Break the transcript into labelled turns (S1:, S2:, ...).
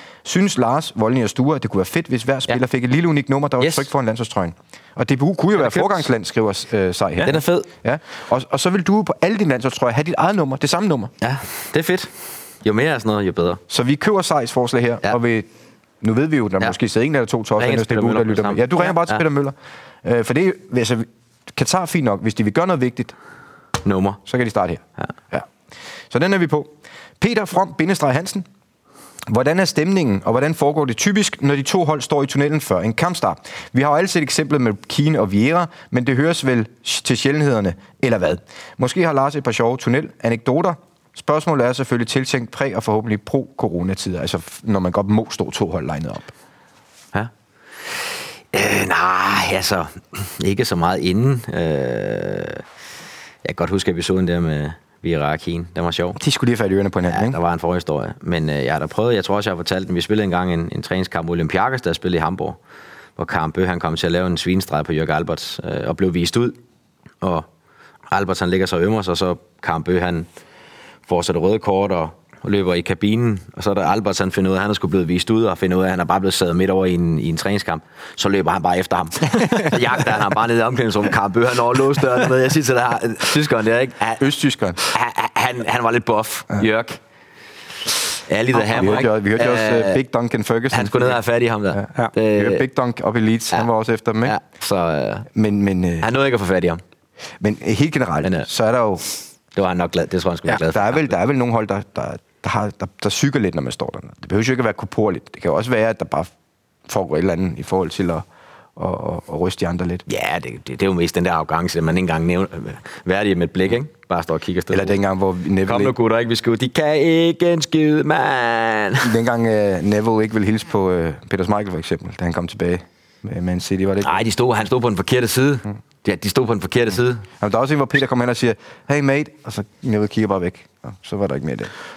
S1: Synes Lars Voldny og Sture, at det kunne være fedt, hvis hver spiller ja. fik et lille unikt nummer, der var yes.
S2: Yes.
S1: tryk foran landsholdstrøjen? Og DBU kunne jo være
S2: købt.
S1: forgangsland, skriver øh, Sej her.
S2: Den er fed.
S1: Ja. Og, og så vil du på alle dine landsholdstrøjer have dit eget nummer, det samme nummer.
S2: Ja, det er fedt. Jo mere af sådan noget, jo bedre.
S1: Så vi køber Sejs forslag her, ja.
S2: Ja.
S1: og vi, nu ved vi jo, der ja.
S2: Ja.
S1: måske sidder en eller to tosser,
S2: Ringer
S1: der
S2: til Peter
S1: stiller ud, der
S2: Møller
S1: lytter
S2: med
S1: med.
S2: det
S1: Ja, du
S2: samme.
S1: ringer bare til
S2: Ja.
S1: Peter Møller. Øh, for det, er- altså, Katar er fint nok. Hvis de vil gøre noget vigtigt,
S2: Nummer.
S1: så kan de starte her. Ja. ja. Så den er vi på. Peter From Bindestreg Hansen. Hvordan er stemningen, og hvordan foregår det typisk, når de to hold står i tunnelen før en kampstart? Vi har jo alle set eksemplet med Keane og Vieira, men det høres vel til sjældenhederne, eller hvad? Måske har Lars et par sjove tunnel-anekdoter. Spørgsmålet er selvfølgelig tiltænkt præ- og forhåbentlig pro-coronatider, altså f- når man godt må stå to hold legnet op.
S2: Ja. Øh, nej, altså, ikke så meget inden. Øh, jeg kan godt huske episoden der med Vira og Keen. Den var sjov.
S1: De skulle lige have fat i ørerne på hinanden,
S2: Ja,
S1: ikke?
S2: der var en forhistorie. Men øh, jeg har da prøvet, jeg tror også, jeg har fortalt den. Vi spillede engang en, en træningskamp mod Olympiakos, der spillede i Hamburg. Hvor Karen Bøh, han kom til at lave en svinestreg på Jørg Alberts, øh, og blev vist ud. Og Alberts, han ligger så og ømmer sig, og så Karen Bøh, han får så det røde kort og, og løber i kabinen. Og så er der Alberts, han finder ud af, at han er skulle blevet vist ud, og finder ud af, at han er bare blevet sad midt over i en, i en træningskamp. Så løber han bare efter ham. så jagter han ham bare ned i omklædningsrummet. Karen Bøh, han overlåst døren med. Jeg siger til dig, her, tyskeren der, ikke? Han-
S1: Østtyskeren.
S2: han, han, han var lidt buff, ja. Jørg. Ærlig der
S1: Ah, Vi hørte, jo-
S2: hammer,
S1: vi hørte jo også øh, Big Duncan Ferguson.
S2: Han skulle ned og have fat i ham der.
S1: Ja, vi hørte Big Dunk op i Leeds, ja. han var også efter dem, ikke?
S2: ja,
S1: Ja.
S2: så øh,
S1: Men, men, øh,
S2: han nåede ikke at få fat i ham.
S1: Men øh, helt generelt,
S2: Men, øh,
S1: så er der jo...
S2: Det var han nok glad. Det tror jeg, han skulle
S1: Ja,
S2: være glad for.
S1: der, er vel, der er vel nogle hold, der, der, der, har, der, der syger lidt, når man står dernede. Det behøver jo ikke at være koporligt. Det kan jo også være, at der bare foregår et eller andet i forhold til at, at, at, at ryste de andre lidt.
S2: Ja, det, det, det, er jo mest den der arrogance, at man ikke engang nævner værdig med et blik, ikke? Bare står og kigger stedet.
S1: Eller dengang, hvor Neville,
S2: Kom nu gutter, ikke? Vi skal ud. De kan ikke en skid, mand.
S1: ikke, dengang, uh, Neville ikke ville hilse på uh, Peter Schmeichel, for eksempel, da han kom tilbage med Man City, var det ikke?
S2: Nej, de stod, han stod på den forkerte side.
S1: Mm.
S2: Ja, de stod på den forkerte side.
S1: Jamen, der er også en, hvor Peter kommer hen og siger, hey mate, og så Neville kigger bare væk. Og så var der ikke mere det.